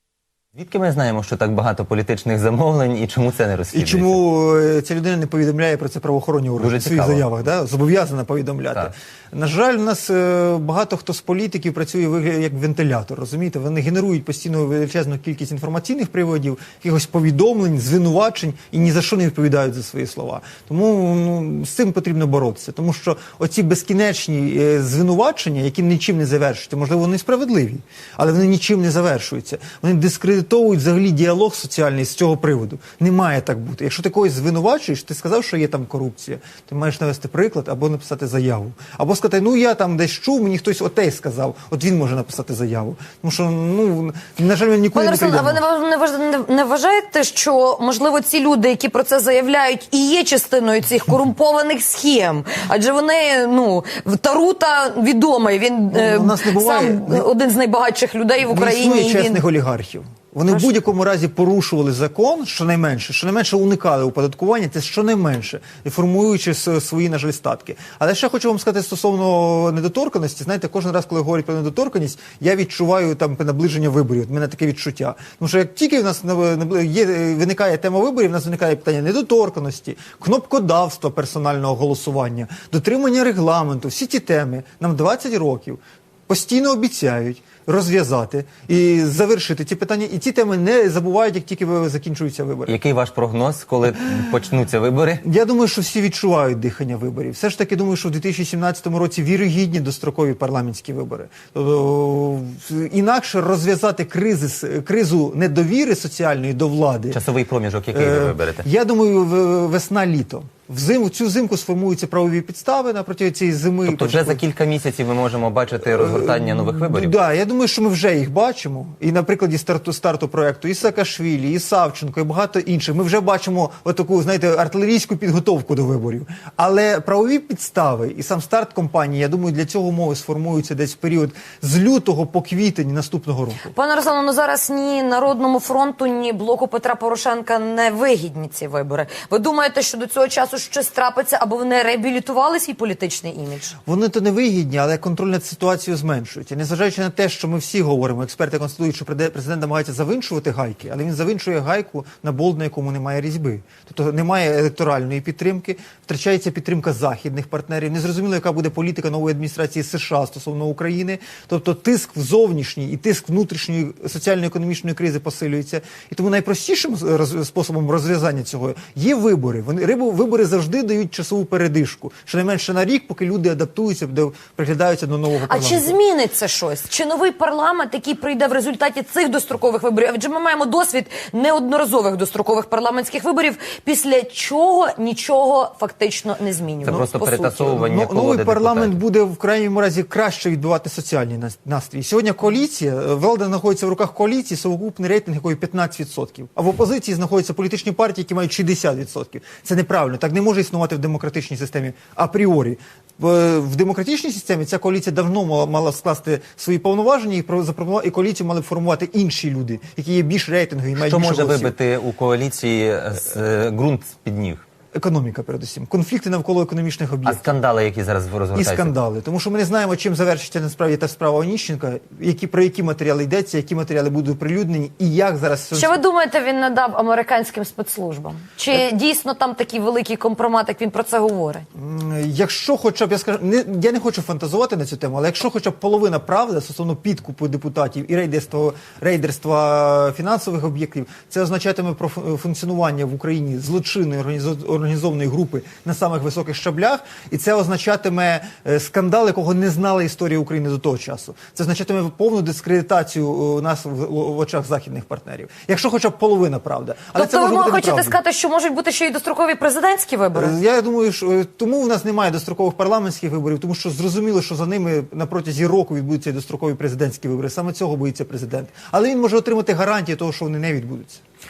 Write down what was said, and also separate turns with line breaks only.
Звідки ми знаємо, що так багато політичних замовлень і чому це не
І чому е, ця людина не повідомляє про це правоохоронні органи в своїх заявах? Да? Зобов'язана повідомляти.
Так.
На жаль, у нас е, багато хто з політиків працює як вентилятор. Розумієте, вони генерують постійно величезну кількість інформаційних приводів, якихось повідомлень, звинувачень і ні за що не відповідають за свої слова. Тому ну, з цим потрібно боротися, тому що оці безкінечні е, звинувачення, які нічим не завершуються, можливо, вони справедливі, але вони нічим не завершуються. Вони дискредитовують взагалі діалог соціальний з цього приводу. Не має так бути. Якщо ти когось звинувачуєш, ти сказав, що є там корупція, ти маєш навести приклад або написати заяву, або сказати, ну я там десь чув, мені хтось отей сказав, от він може написати заяву. Тому що ну на жаль, він нікуди
Пане
не
Руслан, а ви не, важ- не, вважаєте, що можливо ці люди, які про це заявляють, і є частиною цих корумпованих схем? Адже вони ну Тарута відомий. Він
Ну,
е,
у нас не буває.
сам один з найбагатших людей в
Не
Україні.
існує чесних олігархів. Вони в будь-якому разі порушували закон, щонайменше, щонайменше уникали оподаткування, це щонайменше, формуючи свої, на жаль, статки. Але ще хочу вам сказати стосовно недоторканості. Знаєте, кожен раз, коли говорять про недоторканість, я відчуваю там наближення виборів. В мене таке відчуття. Тому що як тільки в нас є, виникає тема виборів, в нас виникає питання недоторканості, кнопкодавства персонального голосування, дотримання регламенту, всі ті теми. Нам 20 років постійно обіцяють. Розв'язати і завершити ці питання. І ці теми не забувають, як тільки закінчуються вибори.
Який ваш прогноз, коли почнуться вибори?
Я думаю, що всі відчувають дихання виборів. Все ж таки думаю, що в 2017 році вірогідні дострокові парламентські вибори. Тобто, інакше розв'язати кризи, кризу недовіри соціальної до влади.
Часовий проміжок, який ви
Е,
виберете?
Я думаю, в- весна-літо. Взиму цю зимку сформуються правові підстави напроти цієї зими.
Тобто вже за кілька місяців ми можемо бачити розгортання нових виборів?
Да, я думаю, що ми вже їх бачимо. І на прикладі старту старту проекту і Саакашвілі, і Савченко, і багато інших. Ми вже бачимо отаку, знаєте, артилерійську підготовку до виборів. Але правові підстави і сам старт кампанії, я думаю, для цього умови сформуються десь в період з лютого по квітень наступного року.
Пане Руслану, ну зараз ні Народному фронту, ні блоку Петра Порошенка не вигідні ці вибори. Ви думаєте, що до цього часу щось трапиться, або вони реабілітували свій політичний імідж?
Вони то не вигідні, але контроль над ситуацією зменшують. І незважаючи на те, що ми всі говоримо, експерти конститують, що президент намагається завиншувати гайки, але він завиншує гайку на болт, на якому немає різьби. Тобто немає електоральної підтримки, втрачається підтримка західних партнерів. Незрозуміло, яка буде політика нової адміністрації США стосовно України. Тобто тиск в зовнішній і тиск внутрішньої соціально-економічної кризи посилюється. І тому найпростішим способом розв'язання цього є вибори. Вони вибори завжди дають часову передишку, щонайменше на рік, поки люди адаптуються, до приглядаються до нового
А чи зміниться щось? Чи новий парламент, який прийде в результаті цих дострокових виборів? Адже ми маємо досвід неодноразових дострокових парламентських виборів, після чого нічого фактично не змінюється.
Це просто
по
перетасовування
Ну,
колоди
новий парламент
депутатів.
буде в крайньому разі краще відбивати соціальний настрій. Сьогодні коаліція, е, влада знаходиться в руках коаліції, совокупний рейтинг якої 15%. А в опозиції знаходяться політичні партії, які мають 60%. Це неправильно. Так не може існувати в демократичній системі апріорі. В, в демократичній системі ця коаліція давно мала, мала скласти свої повноваження і про- запропонувала, і коаліцію мали б формувати інші люди, які є більш рейтингові, мають
Що
більше
може
голосів.
вибити у коаліції з е, ґрунт з-під ніг?
Економіка, передусім. Конфлікти навколо економічних
А
об'єктів.
скандали, які зараз
І скандали, тому що ми не знаємо, чим завершиться насправді та справа Оніщенка, які про які матеріали йдеться, які матеріали будуть оприлюднені, і як зараз
Що ви думаєте, він надав американським спецслужбам? Чи дійсно там такий великий компромат, як він про це говорить?
Якщо хоча б я скажу, не я не хочу фантазувати на цю тему, але якщо хоча б половина правди стосовно підкупу депутатів і рейдерства рейдерства фінансових об'єктів, це означатиме про функціонування в Україні злочинної організо- організованої групи на самих високих щаблях, і це означатиме е, скандал, якого не знала історія України до того часу. Це означатиме повну дискредитацію е, нас в, очах західних партнерів. Якщо хоча б половина правда, але
тобто
це
ви
бути
хочете сказати, що можуть бути ще й дострокові президентські вибори?
Е, Я думаю, що тому в нас немає дострокових парламентських виборів, тому що зрозуміло, що за ними на протязі року відбудуться дострокові президентські вибори. Саме цього боїться президент. Але він може отримати гарантії того, що вони не відбудуться.